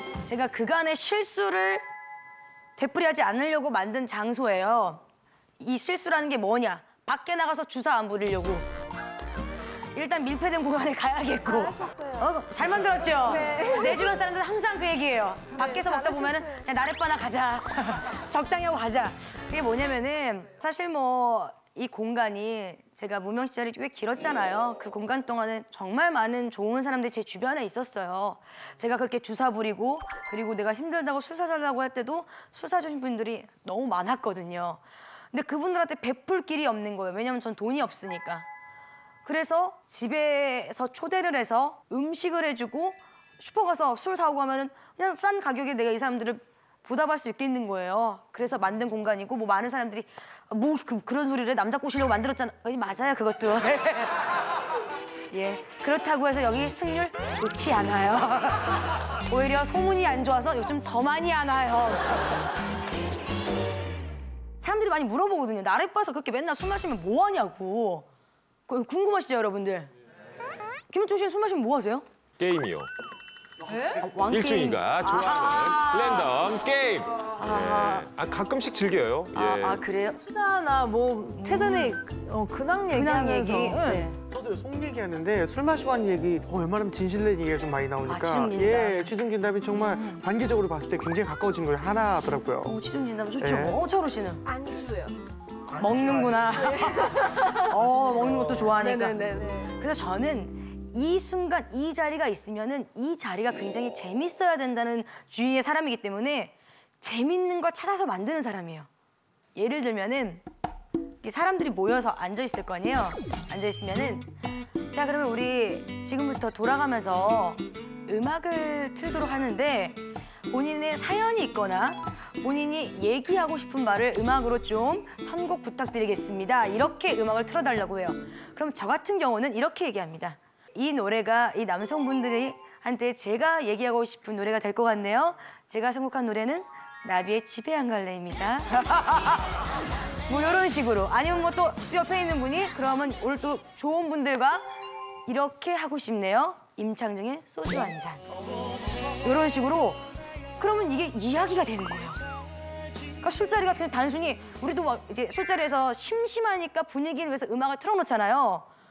제가 그간의 실수를 되풀이하지 않으려고 만든 장소예요. 이 실수라는 게 뭐냐? 밖에 나가서 주사 안 부리려고. 일단 밀폐된 공간에 가야겠고. 어, 잘 만들었죠? 내 주변 사람들은 항상 그 얘기예요. 밖에서 먹다 보면은 그냥 나래바나 가자. 적당히 하고 가자. 그게 뭐냐면은 사실 뭐 이 공간이 제가 무명 시절이 꽤 길었잖아요. 그 공간 동안은 정말 많은 좋은 사람들이 제 주변에 있었어요. 제가 그렇게 주사 부리고 그리고 내가 힘들다고 술 사달라고 할 때도 술 사주신 분들이 너무 많았거든요. 근데 그분들한테 베풀 길이 없는 거예요. 왜냐면 전 돈이 없으니까. 그래서 집에서 초대를 해서 음식을 해주고 슈퍼 가서 술 사오고 하면은 그냥 싼 가격에 내가 이 사람들을 보답할 수 있겠는 거예요. 그래서 만든 공간이고 뭐 많은 사람들이 뭐 그, 그런 소리를 남자 꼬시려고 만들었잖아. 아니, 맞아요 그것도. 예 그렇다고 해서 여기 승률 좋지 않아요. 오히려 소문이 안 좋아서 요즘 더 많이 안 와요. 사람들이 많이 물어보거든요. 나를 봐서 그렇게 맨날 술 마시면 뭐 하냐고. 그 궁금하시죠, 여러분들? 김현중 씨는 술 마시면 뭐 하세요? 게임이요. 아, 왕게임. 일중이가 좋아하는 랜덤 게임. 예. 아, 가끔씩 즐겨요. 예. 아, 아, 그래요? 수다나 뭐 최근에 어, 근황 근황 얘기하면서 얘기. 응. 네. 저도 속 얘기하는데 술 마시고 한 얘기 어, 웬만하면 진실된 얘기가 좀 많이 나오니까 아. 예, 취중진담이 정말 관계적으로 봤을 때 굉장히 가까워진 걸 하나 하더라고요. 어, 치중 진담 좋죠. 예. 어, 차로 씨는? 안주요. 먹는구나. 어, 먹는 것도 좋아하니까. 네네네. 그래서 저는 이 순간 이 자리가 있으면은 이 자리가 굉장히 재밌어야 된다는 주의의 사람이기 때문에 재밌는 걸 찾아서 만드는 사람이에요. 예를 들면은 이 사람들이 모여서 앉아 있을 거 아니에요. 앉아 있으면은 자 그러면 우리 지금부터 돌아가면서 음악을 틀도록 하는데 본인의 사연이 있거나 본인이 얘기하고 싶은 말을 음악으로 좀 선곡 부탁드리겠습니다. 이렇게 음악을 틀어달라고 해요. 그럼 저 같은 경우는 이렇게 얘기합니다. 이 노래가 이 남성분들이 한테 제가 얘기하고 싶은 노래가 될 것 같네요. 제가 선곡한 노래는 나비의 집에 안 갈래입니다. 뭐 이런 식으로 아니면 뭐 또 옆에 있는 분이 그러면 오늘 또 좋은 분들과 이렇게 하고 싶네요. 임창정의 소주 한 잔. 이런 식으로 그러면 이게 이야기가 되는 거예요. 그러니까 술자리가 그냥 단순히 우리도 막 이제 술자리에서 심심하니까 분위기를 위해서 음악을 틀어놓잖아요.